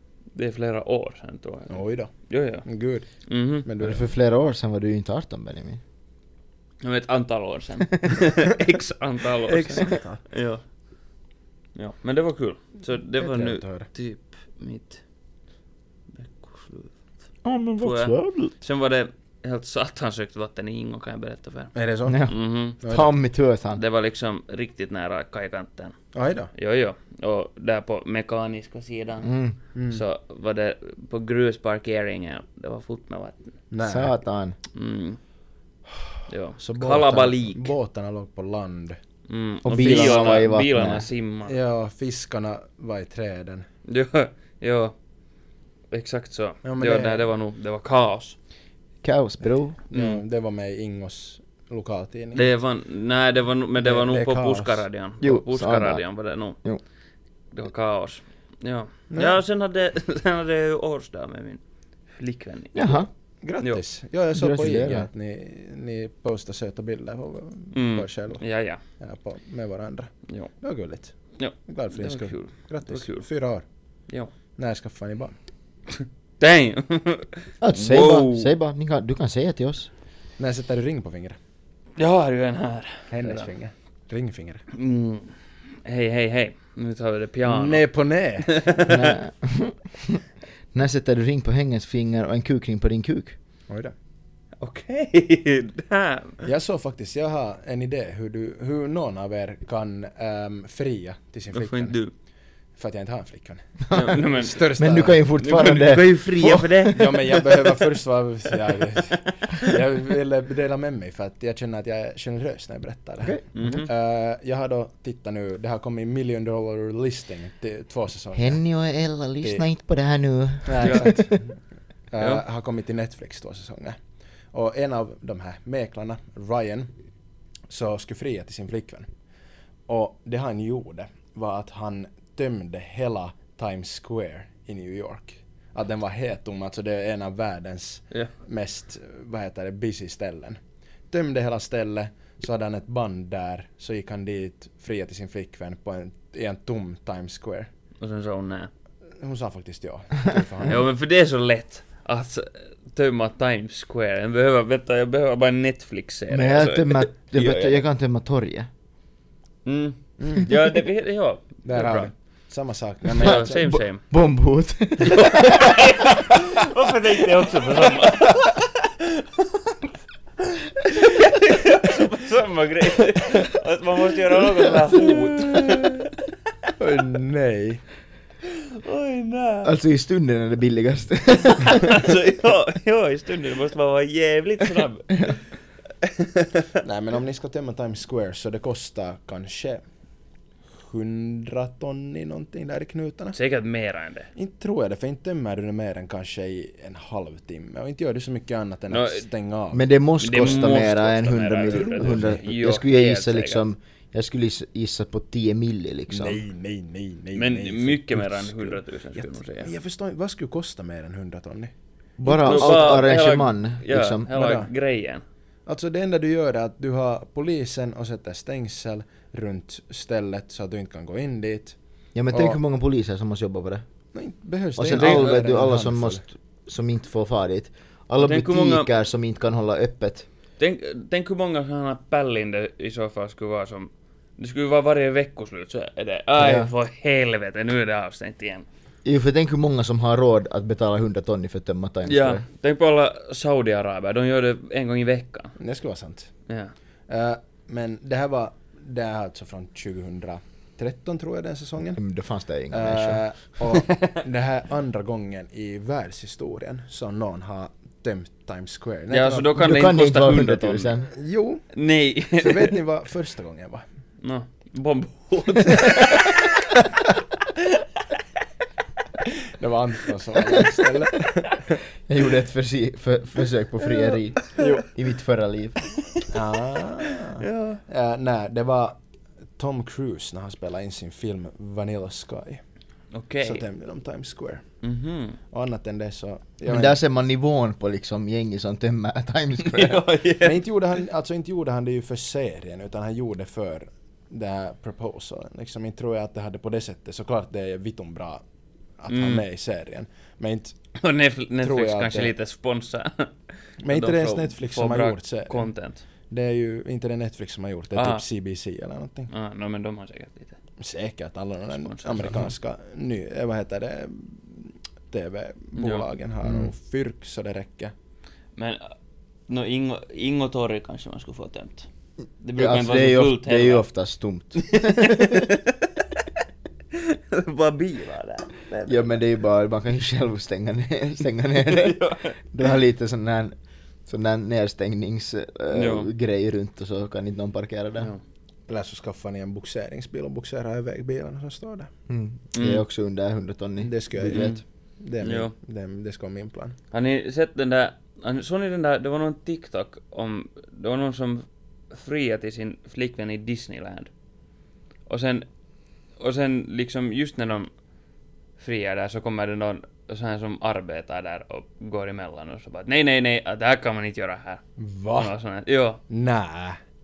Det är flera år sedan tror jag. oj då. Jo, jo. Gud. Mhm. Men Men du, för flera år sedan var du ju inte 18 Benjamin. Det var ett antal år sedan. X antal år sedan. ja. ja. Men det var kul. Så det var nu typ mitt veckoslut. Ja men vad Får jag? Sen var det helt satans högt vatten i Ingo kan jag berätta för er. Är det så? Ja. Mhm. Tommy Tösan. Det var liksom riktigt nära kajkanten. Oj då. Jo, jo. Och där på mekaniska sidan. Mm. så var det på grusparkeringen, det var fullt med vatten. Nej. Satan. Mm. Jo. Så Kalabalik. båtarna- Båtarna låg på land. Mm. Och bilarna var i vattnet. Bilarna simmade. Ja, fiskarna var i träden. Jo, jo. Exakt så. Ja, Ja, men jo, det- det... Nej, det var nog, det var kaos. Kaos bro. Mm. Ja, det var med i Ingos lokaltidning. Det var, nej, det var, nog- men det, Det- var nog det är på kaos. Puskaradion. Jo, på Puskaradion var det nog. Jo. Det var kaos. Ja. Nej. Ja, sen hade, sen hade jag ju årsdag med min Mm. flickvän. Jaha. Grattis! Ja, jag såg på Gratulerar. IG att ni, ni postade söta bilder på Mm. på er själva. Ja, ja. Ja, på, med varandra. Jo. Det var gulligt. Ja. Glad för din Det var skull. kul. Grattis! Det var kul. Fyra år. Ja. När skaffade ni barn? Damn! Alltså, säg Wow. bara, säg bara. Ni kan, du kan säga till oss. När sätter du ring på fingret? Jag har ju en här. Hennes Där. finger. Ringfinger. Mm. Hej, hej, hej. Nu tar vi det piano. Nej på nej! När- När sätter du ring på hängens finger och en kukring på din kuk? Oj då. Okej, damn. Jag såg faktiskt, jag har en idé hur, du, hur någon av er kan ehm, fria till sin Varför inte flickvän. du? För att jag inte har en flickvän. Ja, nej, men, Största... Men du kan ju du kan fortfarande... ju fria för det. Ja men jag behöver först vara... Jag, jag ville dela med mig för att jag känner att jag är generös när jag berättar det här. Mhm. Eh, jag har då tittat nu, det har kommit million dollar listing till två säsonger. Henny och Ella, lyssna inte på det här nu. Nej, Ja. exakt. Eh, Ja. Har kommit till Netflix två säsonger. Och en av de här mäklarna, Ryan, så skulle fria till sin flickvän. Och det han gjorde var att han tömde hela Times Square i New York. Att den var helt tom, alltså det är en av världens Ja. mest, vad heter det, busy ställen. Tömde hela stället, så hade han ett band där, så gick han dit, fria till sin flickvän på en, i en tom Times Square. Och sen sa hon nej. Hon sa faktiskt ja. Tur för honom. Ja men för det är så lätt att eh, tömma Times Square. Jag behöver, vänta, jag behöver bara en Netflix-serie. Men jag, alltså. tömmer, jag, Ja, vet- ja. jag kan tömma torget. Mm. Ja, det, ja. det är Där har bra. vi. Samma sak. Nej, men Ja, jag, same same. Bombhot. Varför tänkte jag också på samma? på samma grej. Att man måste göra något sånt här hot. Oj, nej. Oj nej. Alltså i stunden är det billigast. Alltså ja, ja i stunden måste man vara jävligt snabb. nej men om ni ska tömma Times Square så det kostar kanske 100 ton i någonting där i knutarna. Säkert mera än det. Inte tror jag det, för inte tömmer du det mer än kanske i en halvtimme och inte gör du så mycket annat än Nå, att stänga av. Men det måste Det kosta måste kosta mera än 100 mera, miljoner. tror jag. 100, Jo, jag skulle ju helt gissa liksom... Jag skulle gissa- gissa på 10 milli liksom. Nej, nej, nej, nej. Men nej, för mycket guds mer än skull. 100 000 skulle jag nog säga. Jag förstår inte, vad skulle kosta mer än 100 ton? Bara Nå, allt bara hela- arrangemang Ja, liksom. hela Vadå? grejen. Alltså det enda du gör är att du har polisen och sätter stängsel runt stället så att du inte kan gå in dit. Ja men tänk Ja. hur många poliser som måste jobba på det. Nej, behövs Och det sen inte alla, mer vet du, än alla en handfull. som, måste, som inte får fara dit. Alla Tänk hur butiker många- som inte kan hålla öppet. Tänk, tänk hur många sådana pällin det i så fall skulle vara som... Det skulle ju vara varje veckoslut så är det... Aj, Ja. för helvete, nu är det avstängt igen. Jo för tänk hur många som har råd att betala 100 ton för att tömma Times Ja, Square. tänk på alla Saudiaraber, de gör det en gång i veckan. Det skulle vara sant. Ja. Eh, men det här var, det här alltså från 2013 tror jag den säsongen. Men då fanns Mm, det inga människor. Eh, och det här är andra gången i världshistorien som någon har tömt Times Square. Nej, ja, det så var- då kan det då kan inte det kosta inte vara 100 100 ton. 000. Jo, Nej. så vet ni vad första gången var? no, bomb. Det var Anton som var istället. Jag gjorde ett försi- för, försök på frieri Jo. i mitt förra liv. Ah. ja. Eh, nej, det var Tom Cruise när han spelade in sin film Vanilla Sky. Okej. Så tömde de Times Square. Mhm. Och annat än det så... jag Men vet där inte. ser man nivån på liksom gänget som tömmer Times Square. Ja, Men ja. inte gjorde han, alltså inte gjorde han det ju för serien utan han gjorde det för det här proposalen. Liksom inte tror jag att det hade på det sättet. Såklart det är vittum bra att ha Mm. med i serien. Men inte, Och Netflix, Netflix jag att kanske det- lite sponsrar. men inte De det är ens får- Netflix får som har bra gjort serien. content. Det är ju inte det Netflix som har gjort det, Ah. typ CBC eller någonting. Ah, no, men de har säkert lite. Säkert alla de där Sponsor. amerikanska ny, eh, vad heter det, TV-bolagen har Mm. och fyrk så det räcker. Men, äh, nå Ingo, Ingo Torg kanske man skulle få tömt. Det brukar inte Alltså, det, är ju vara så fullt ofta, det är ju oftast tomt. Bara bilar där. Ja men det är ju bara, man kan ju själv stänga ner, stänga ner det. Du har lite sån här, sån här Ja. nedstängningsgrej runt och så kan inte någon parkera där. Ja. Eller så skaffar ni en boxeringsbil och boxerar iväg bilen som står där. Mm. Mm. Det är också under 100 ton i Det ska jag budget. ju. Mm. Det, är Ja. min, det, det ska vara min plan. Har ni sett den där, har ni- såg ni den där, det var någon TikTok om, det var någon som friade till sin flickvän i Disneyland. Och sen, och sen liksom just när de friar där så kommer det någon sån här som arbetar där och går emellan och så bara nej nej nej, att det här kan man inte göra här. Och någon sån här, jo, Nä.